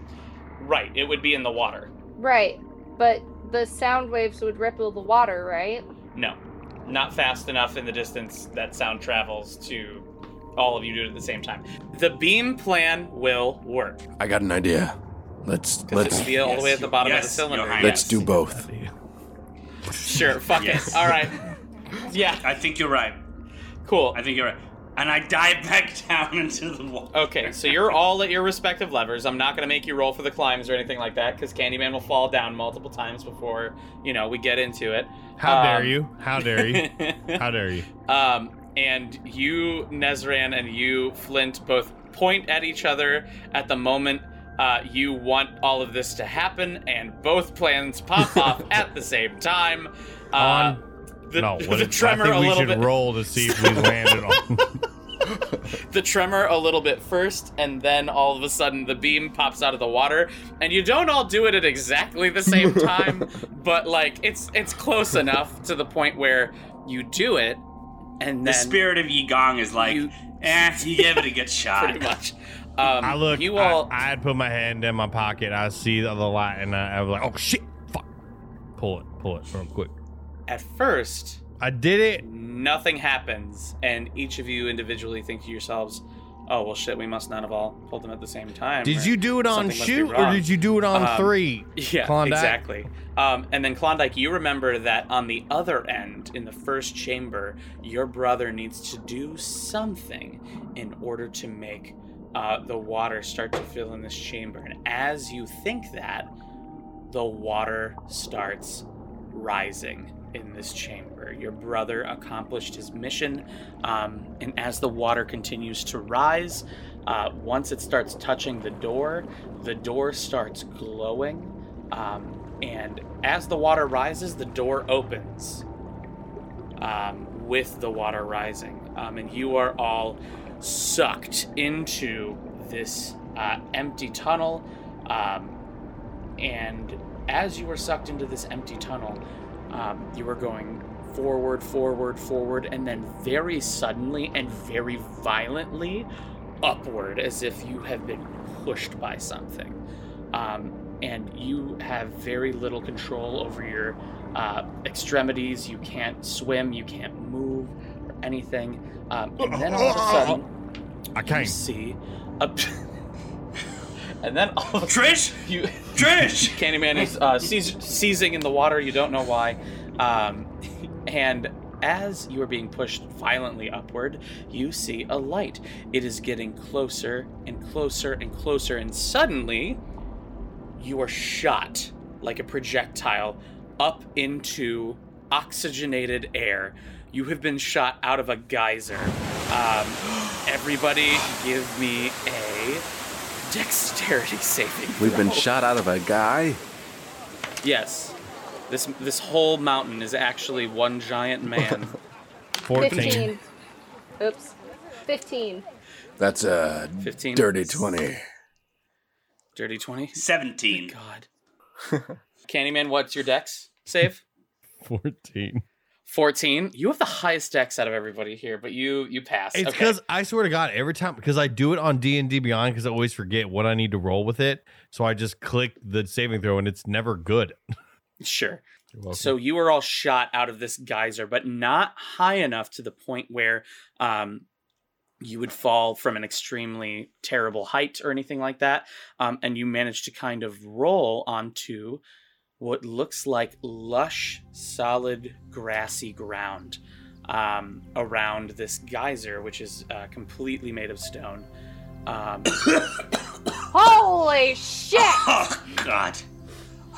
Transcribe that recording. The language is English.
Right, it would be in the water. Right. But the sound waves would ripple the water, right? No, not fast enough in the distance that sound travels to all of you do it at the same time. The beam plan will work I got an idea. Let's because let's it's the, all the way at the bottom of the Yes, cylinder. Johannes. let's Yes. do both. Sure, fuck Yes. it. All right. Yeah, I think you're right. cool. I think you're right. And I dive back down into the water. Okay, so you're all at your respective levers. I'm not going to make you roll for the climbs or anything like that because Candyman will fall down multiple times before, you know, we get into it. how dare um, you? How dare you? How dare you? Um, and you, Nezran, and you, Flint, both point at each other at the moment uh, you want all of this to happen, and both plans pop off at the same time. Uh, On- the, no, what the if- I tremor think a we little should bit. roll to see if we landed on. the tremor a little bit first, and then all of a sudden the beam pops out of the water, and you don't all do it at exactly the same time, but like it's it's close enough to the point where you do it, and The then spirit of Yigong is like, You- eh, you gave it a good shot. pretty much. Um, I look. You all. I, I had put my hand in my pocket. I see the other light, and I, I was like, "Oh shit! Fuck! Pull it! Pull it! Real quick." At first, I did it. nothing happens, and each of you individually think to yourselves, "Oh well, shit, we must not have all pulled them at the same time." or- Did you do it on something must be shoot or wrong. did you do it on Um, three? Yeah, Klondike? exactly. Um, and then Klondike, you remember that on the other end, in the first chamber, your brother needs to do something in order to make uh, the water start to fill in this chamber. And as you think that, the water starts rising in this chamber. Your brother accomplished his mission, um, and as the water continues to rise, uh, once it starts touching the door, the door starts glowing. Um, and as the water rises, the door opens um, with the water rising. Um, and you are all sucked into this uh, empty tunnel. Um, and as you were sucked into this empty tunnel, um, you were going forward, forward, forward, and then very suddenly and very violently upward as if you have been pushed by something. Um, and you have very little control over your uh, extremities. You can't swim, you can't move, or anything. Um, and then all of a sudden, I you can't. see a. and then all of a sudden, Trish, you. Trish. Candyman is uh, seiz- seizing in the water. You don't know why. Um, and as you are being pushed violently upward, you see a light. It is getting closer and closer and closer, and suddenly you are shot like a projectile up into oxygenated air. You have been shot out of a geyser. Um, everybody, give me a dexterity saving. We've been throw. shot out of a guy. Yes. This this whole mountain is actually one giant man. 14. 15. Oops. 15. That's a 15. dirty 20. Dirty 20. Seventeen. God. Candyman, what's your dex save? 14. 14. You have the highest dex out of everybody here, but you you pass. It's okay. because I swear to God, every time because I do it on D and D Beyond because I always forget what I need to roll with it, so I just click the saving throw and it's never good. Sure. So you are all shot out of this geyser, but not high enough to the point where um, you would fall from an extremely terrible height or anything like that. Um, and you manage to kind of roll onto what looks like lush, solid, grassy ground um, around this geyser, which is uh, completely made of stone. Um, Holy shit! Oh God.